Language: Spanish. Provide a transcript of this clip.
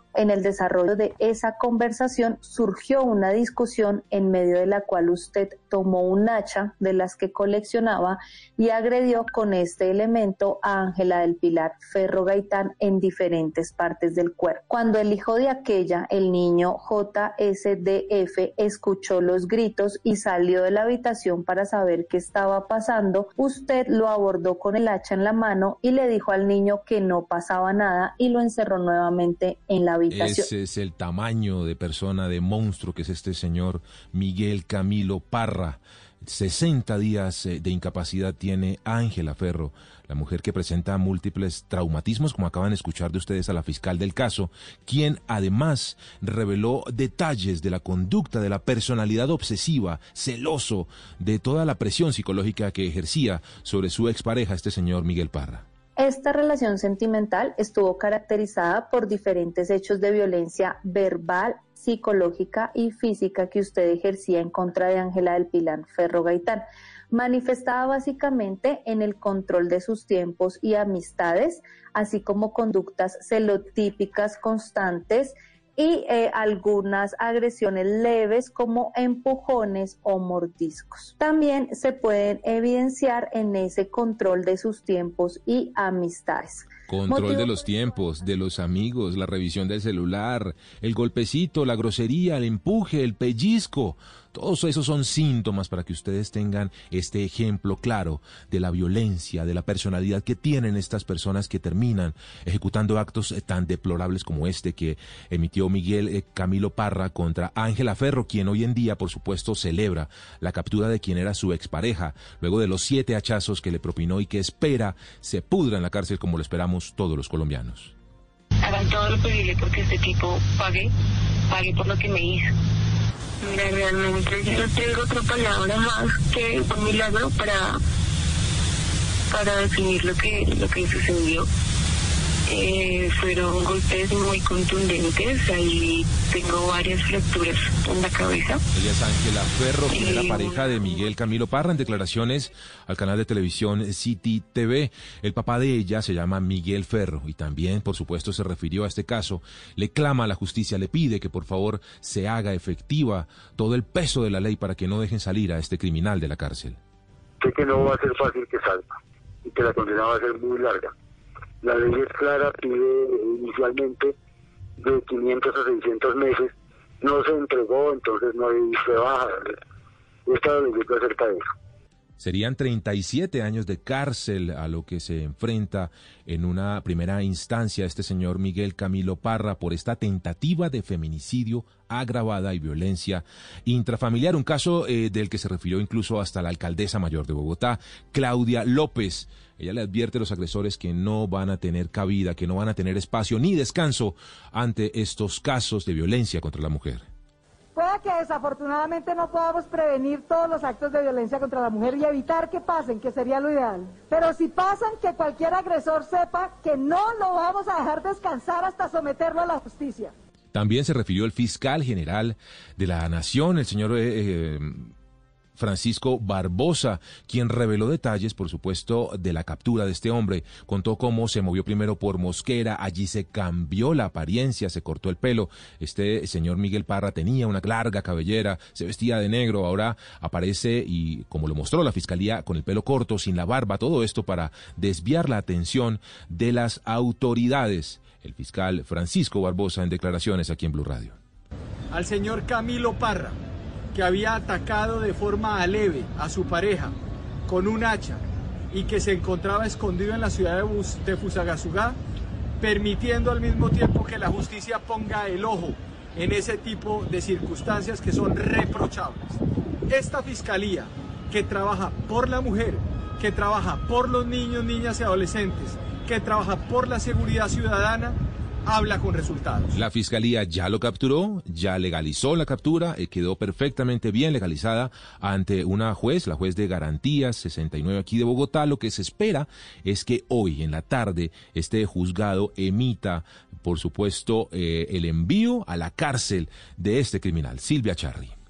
en el desarrollo de esa conversación surgió una discusión en medio de la cual usted tomó un hacha de las que coleccionaba y agredió con este elemento a Ángela del Pilar Ferro Gaitán en diferentes partes del cuerpo. Cuando el hijo de aquella, el niño JSDF, escuchó los gritos y salió de la habitación para saber qué estaba pasando, usted lo abordó con el hacha en la mano y le dijo al niño que no pasaba nada y lo encerró nuevamente en la habitación ese es el tamaño de persona, de monstruo que es este señor Miguel Camilo Parra. 60 días eh, de incapacidad tiene Ángela Ferro, la mujer que presenta múltiples traumatismos, como acaban de escuchar de ustedes a la fiscal del caso, quien además reveló detalles de la conducta, de la personalidad obsesiva, celoso, de toda la presión psicológica que ejercía sobre su expareja, este señor Miguel Parra. Esta relación sentimental estuvo caracterizada por diferentes hechos de violencia verbal, psicológica y física que usted ejercía en contra de Ángela del Pilar Ferro Gaitán, manifestada básicamente en el control de sus tiempos y amistades, así como conductas celotípicas constantes y eh, algunas agresiones leves como empujones o mordiscos. También se pueden evidenciar en ese control de sus tiempos y amistades. Control de los tiempos, de los amigos, la revisión del celular, el golpecito, la grosería, el empuje, el pellizco. Todos esos son síntomas para que ustedes tengan este ejemplo claro de la violencia, de la personalidad que tienen estas personas que terminan ejecutando actos eh, tan deplorables como este que emitió Miguel eh, Camilo Parra contra Ángela Ferro, quien hoy en día, por supuesto, celebra la captura de quien era su expareja, luego de los siete hachazos que le propinó y que espera se pudra en la cárcel como lo esperamos todos los colombianos. Hagan todo lo posible porque este tipo pague, pague por lo que me hizo. Mira, realmente yo no tengo otra palabra más que un milagro para, para definir lo que, lo que sucedió. Eh, fueron golpes muy contundentes, ahí tengo varias fracturas en la cabeza. Ella es Ángela Ferro, primera pareja de Miguel Camilo Parra, en declaraciones al canal de televisión City TV. El papá de ella se llama Miguel Ferro y también, por supuesto, se refirió a este caso. Le clama a la justicia, le pide que por favor se haga efectiva todo el peso de la ley para que no dejen salir a este criminal de la cárcel. Sé que no va a ser fácil que salga y que la condena va a ser muy larga la ley es clara, pide inicialmente de 500 a 600 meses, no se entregó, entonces no hay rebaja. Esta ley acerca de eso. Serían 37 años de cárcel a lo que se enfrenta en una primera instancia este señor Miguel Camilo Parra por esta tentativa de feminicidio agravada y violencia intrafamiliar, un caso eh, del que se refirió incluso hasta la alcaldesa mayor de Bogotá, Claudia López. Ella le advierte a los agresores que no van a tener cabida, que no van a tener espacio ni descanso ante estos casos de violencia contra la mujer. Que desafortunadamente no podamos prevenir todos los actos de violencia contra la mujer y evitar que pasen, que sería lo ideal. Pero si pasan, que cualquier agresor sepa que no lo vamos a dejar descansar hasta someterlo a la justicia. También se refirió el fiscal general de la Nación, el señor eh, eh, Francisco Barbosa, quien reveló detalles, por supuesto, de la captura de este hombre. Contó cómo se movió primero por Mosquera, allí se cambió la apariencia, se cortó el pelo. Este señor Miguel Parra tenía una larga cabellera, se vestía de negro, ahora aparece y, como lo mostró la fiscalía, con el pelo corto, sin la barba, todo esto para desviar la atención de las autoridades. El fiscal Francisco Barbosa en declaraciones aquí en Blue Radio. Al señor Camilo Parra que había atacado de forma aleve a su pareja con un hacha y que se encontraba escondido en la ciudad de Fusagasugá, permitiendo al mismo tiempo que la justicia ponga el ojo en ese tipo de circunstancias que son reprochables. Esta fiscalía que trabaja por la mujer, que trabaja por los niños, niñas y adolescentes, que trabaja por la seguridad ciudadana, habla con resultados. La fiscalía ya lo capturó, ya legalizó la captura, eh, quedó perfectamente bien legalizada ante una juez, la juez de garantías 69 aquí de Bogotá. Lo que se espera es que hoy en la tarde este juzgado emita, por supuesto, eh, el envío a la cárcel de este criminal, Silvia Charri.